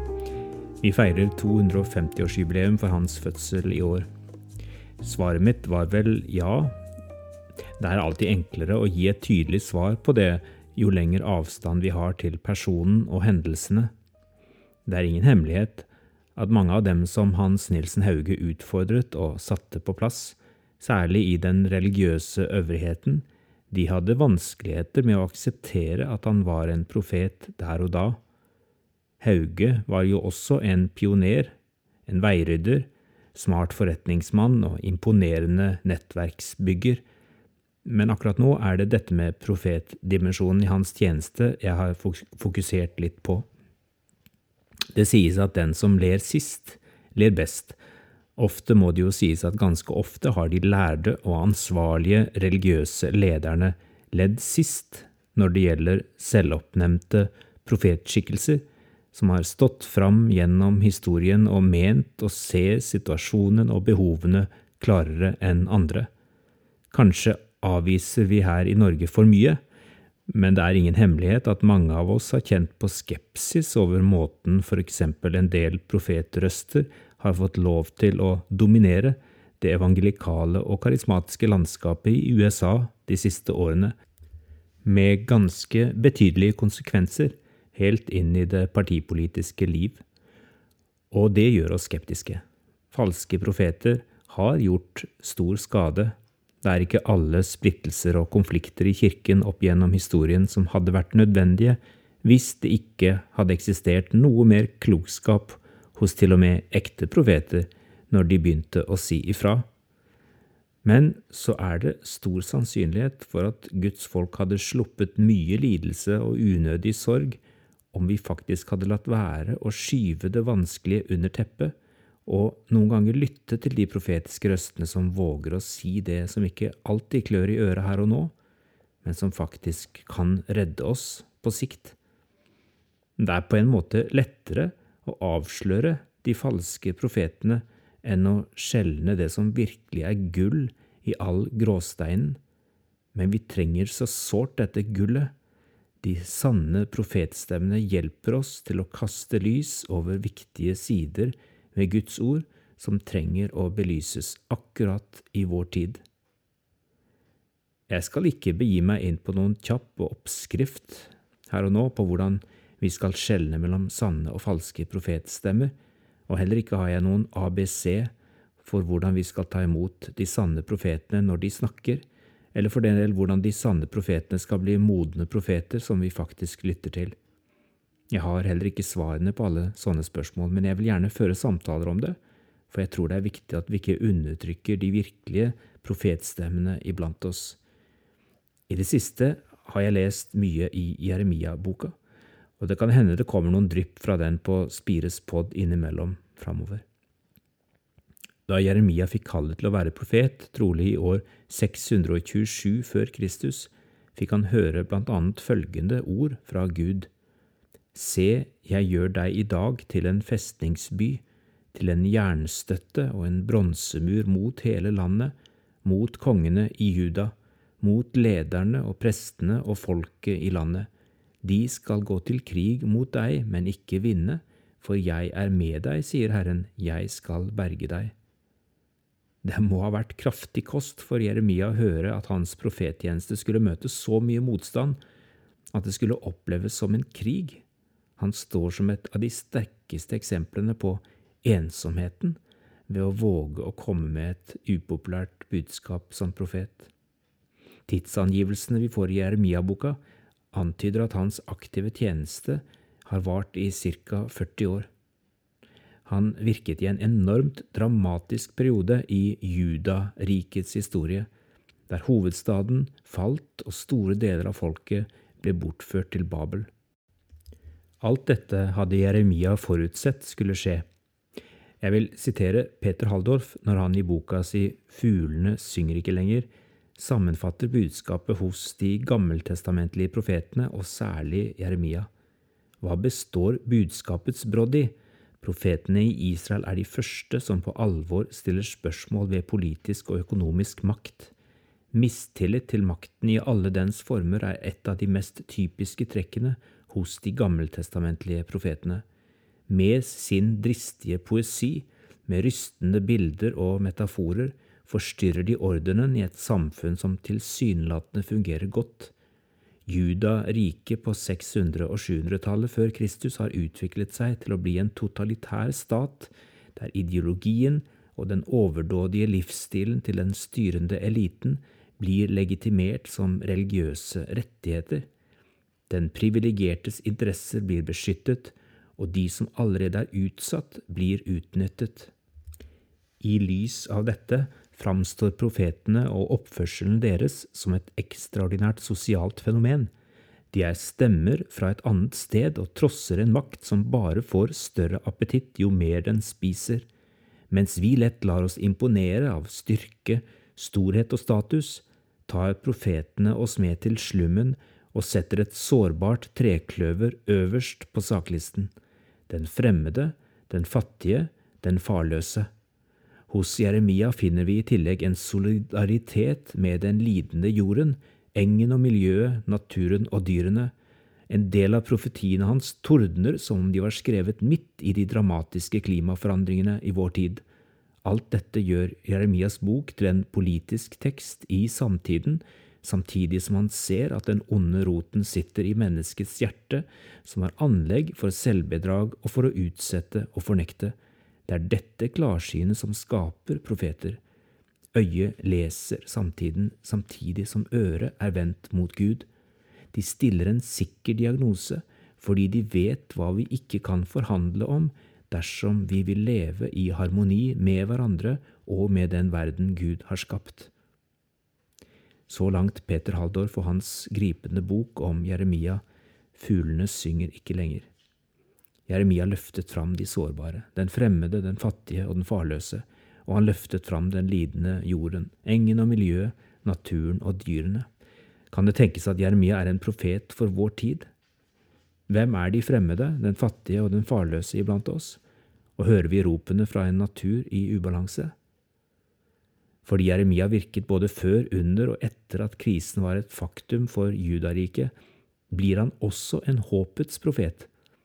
Vi feirer 250-årsjubileum for hans fødsel i år. Svaret mitt var vel ja. Det er alltid enklere å gi et tydelig svar på det jo lenger avstand vi har til personen og hendelsene. Det er ingen hemmelighet at mange av dem som Hans Nilsen Hauge utfordret og satte på plass, særlig i den religiøse øvrigheten, de hadde vanskeligheter med å akseptere at han var en profet der og da. Hauge var jo også en pioner, en veirydder, smart forretningsmann og imponerende nettverksbygger, men akkurat nå er det dette med profetdimensjonen i hans tjeneste jeg har fokusert litt på. Det sies at den som ler sist, ler best, Ofte må det jo sies at ganske ofte har de lærde og ansvarlige religiøse lederne ledd sist når det gjelder selvoppnevnte profetskikkelser som har stått fram gjennom historien og ment å se situasjonen og behovene klarere enn andre. Kanskje avviser vi her i Norge for mye, men det er ingen hemmelighet at mange av oss har kjent på skepsis over måten for eksempel en del profetrøster har fått lov til å dominere det evangelikale og karismatiske landskapet i USA de siste årene, med ganske betydelige konsekvenser helt inn i det partipolitiske liv. Og det gjør oss skeptiske. Falske profeter har gjort stor skade. Det er ikke alle splittelser og konflikter i kirken opp gjennom historien som hadde vært nødvendige hvis det ikke hadde eksistert noe mer klokskap hos til og med ekte profeter når de begynte å si ifra. Men så er det stor sannsynlighet for at Guds folk hadde sluppet mye lidelse og unødig sorg om vi faktisk hadde latt være å skyve det vanskelige under teppet, og noen ganger lytte til de profetiske røstene som våger å si det som ikke alltid klør i øret her og nå, men som faktisk kan redde oss på sikt. Det er på en måte lettere å avsløre de falske profetene enn å skjelne det som virkelig er gull i all gråsteinen. Men vi trenger så sårt dette gullet. De sanne profetstemmene hjelper oss til å kaste lys over viktige sider ved Guds ord som trenger å belyses akkurat i vår tid. Jeg skal ikke begi meg inn på noen kjapp oppskrift her og nå på hvordan vi skal skjelne mellom sanne og falske profetstemmer, og heller ikke har jeg noen ABC for hvordan vi skal ta imot de sanne profetene når de snakker, eller for den del hvordan de sanne profetene skal bli modne profeter som vi faktisk lytter til. Jeg har heller ikke svarene på alle sånne spørsmål, men jeg vil gjerne føre samtaler om det, for jeg tror det er viktig at vi ikke undertrykker de virkelige profetstemmene iblant oss. I det siste har jeg lest mye i Jeremia-boka og det kan hende det kommer noen drypp fra den på Spires pod innimellom framover. Da Jeremia fikk kallet til å være profet, trolig i år 627 før Kristus, fikk han høre blant annet følgende ord fra Gud. Se, jeg gjør deg i dag til en festningsby, til en jernstøtte og en bronsemur mot hele landet, mot kongene i Juda, mot lederne og prestene og folket i landet de skal gå til krig mot deg, men ikke vinne, for jeg er med deg, sier Herren, jeg skal berge deg. Det må ha vært kraftig kost for Jeremia å høre at hans profettjeneste skulle møte så mye motstand at det skulle oppleves som en krig. Han står som et av de sterkeste eksemplene på ensomheten ved å våge å komme med et upopulært budskap som profet. Tidsangivelsene vi får i Jeremia-boka, antyder at hans aktive tjeneste har vart i ca. 40 år. Han virket i en enormt dramatisk periode i Juda-rikets historie, der hovedstaden falt og store deler av folket ble bortført til Babel. Alt dette hadde Jeremia forutsett skulle skje, Jeg vil sitere Peter Haldorf når han i boka si Fuglene synger ikke lenger sammenfatter budskapet hos de gammeltestamentlige profetene, og særlig Jeremia. Hva består budskapets brodd i? Profetene i Israel er de første som på alvor stiller spørsmål ved politisk og økonomisk makt. Mistillit til makten i alle dens former er et av de mest typiske trekkene hos de gammeltestamentlige profetene med sin dristige poesi, med rystende bilder og metaforer, forstyrrer de ordenen i et samfunn som tilsynelatende fungerer godt. Juda rike på 600- og 700-tallet før Kristus har utviklet seg til å bli en totalitær stat, der ideologien og den overdådige livsstilen til den styrende eliten blir legitimert som religiøse rettigheter. Den privilegertes interesser blir beskyttet, og de som allerede er utsatt, blir utnyttet. I lys av dette framstår profetene og oppførselen deres som et ekstraordinært sosialt fenomen. De er stemmer fra et annet sted og trosser en makt som bare får større appetitt jo mer den spiser. Mens vi lett lar oss imponere av styrke, storhet og status, tar profetene oss med til slummen og setter et sårbart trekløver øverst på saklisten den fremmede, den fattige, den farløse. Hos Jeremia finner vi i tillegg en solidaritet med den lidende jorden, engen og miljøet, naturen og dyrene. En del av profetiene hans tordner som om de var skrevet midt i de dramatiske klimaforandringene i vår tid. Alt dette gjør Jeremias bok til en politisk tekst i samtiden, samtidig som han ser at den onde roten sitter i menneskets hjerte, som har anlegg for selvbedrag og for å utsette og fornekte. Det er dette klarsynet som skaper profeter. Øyet leser samtiden samtidig som øret er vendt mot Gud. De stiller en sikker diagnose fordi de vet hva vi ikke kan forhandle om dersom vi vil leve i harmoni med hverandre og med den verden Gud har skapt. Så langt Peter Haldorf og hans gripende bok om Jeremia, Fuglene synger ikke lenger. Jeremia løftet fram de sårbare, den fremmede, den fattige og den farløse, og han løftet fram den lidende jorden, engen og miljøet, naturen og dyrene. Kan det tenkes at Jeremia er en profet for vår tid? Hvem er de fremmede, den fattige og den farløse iblant oss? Og hører vi ropene fra en natur i ubalanse? Fordi Jeremia virket både før, under og etter at krisen var et faktum for Judariket, blir han også en håpets profet.